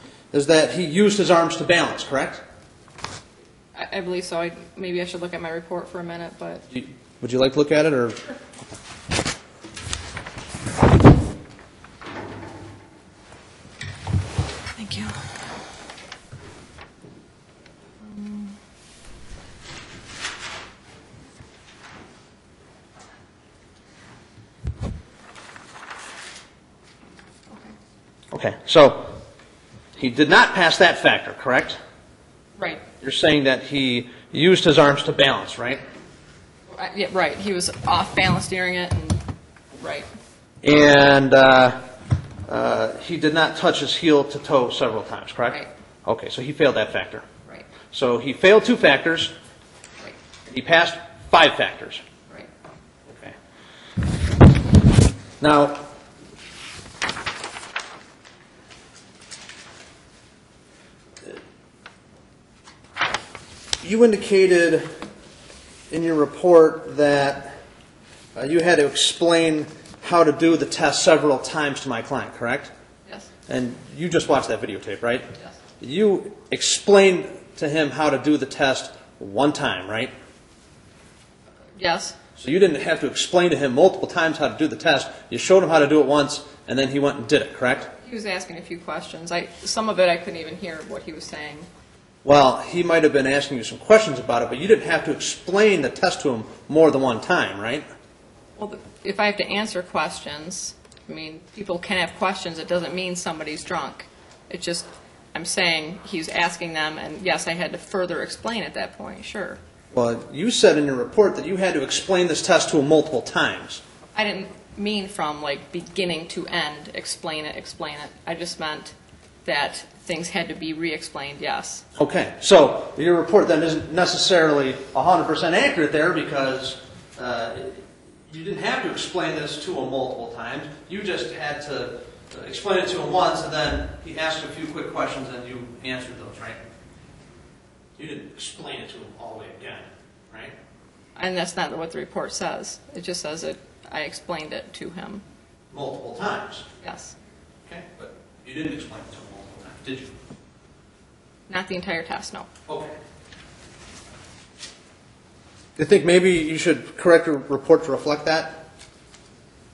is that he used his arms to balance, correct? I, I believe so. I, maybe I should look at my report for a minute, but Do you- Would you like to look at it, or? thank you. Okay, so he did not pass that factor, correct? Right. You're saying that he used his arms to balance, right? Uh, Yeah, right. He was off balance during it, and right. And uh, uh, he did not touch his heel to toe several times, correct? Right. Okay, so he failed that factor. Right. So he failed two factors, Right. he passed five factors. Right. Okay. Now, you indicated in your report that uh, you had to explain how to do the test several times to my client, correct? Yes. And you just watched that videotape, right? Yes. You explained to him how to do the test one time, right? Yes. So you didn't have to explain to him multiple times how to do the test. You showed him how to do it once, and then he went and did it, correct? He was asking a few questions. I some of it I couldn't even hear what he was saying. Well, he might have been asking you some questions about it, but you didn't have to explain the test to him more than one time, right? Well, if I have to answer questions, I mean, people can have questions. It doesn't mean somebody's drunk. It's just I'm saying he's asking them, and yes, I had to further explain at that point. Sure. Well, you said in your report that you had to explain this test to him multiple times. I didn't mean from like beginning to end, explain it, explain it. I just meant that things had to be re-explained, yes. Okay, so your report then isn't necessarily 100% accurate there because uh, you didn't have to explain this to him multiple times. You just had to explain it to him once, and then he asked a few quick questions, and you answered those, right? You didn't explain it to him all the way again, right? And that's not what the report says. It just says that I explained it to him, Multiple times, yes. okay? But you didn't explain it to him did you? Not the entire test, no. Okay. Do you think maybe you should correct your report to reflect that?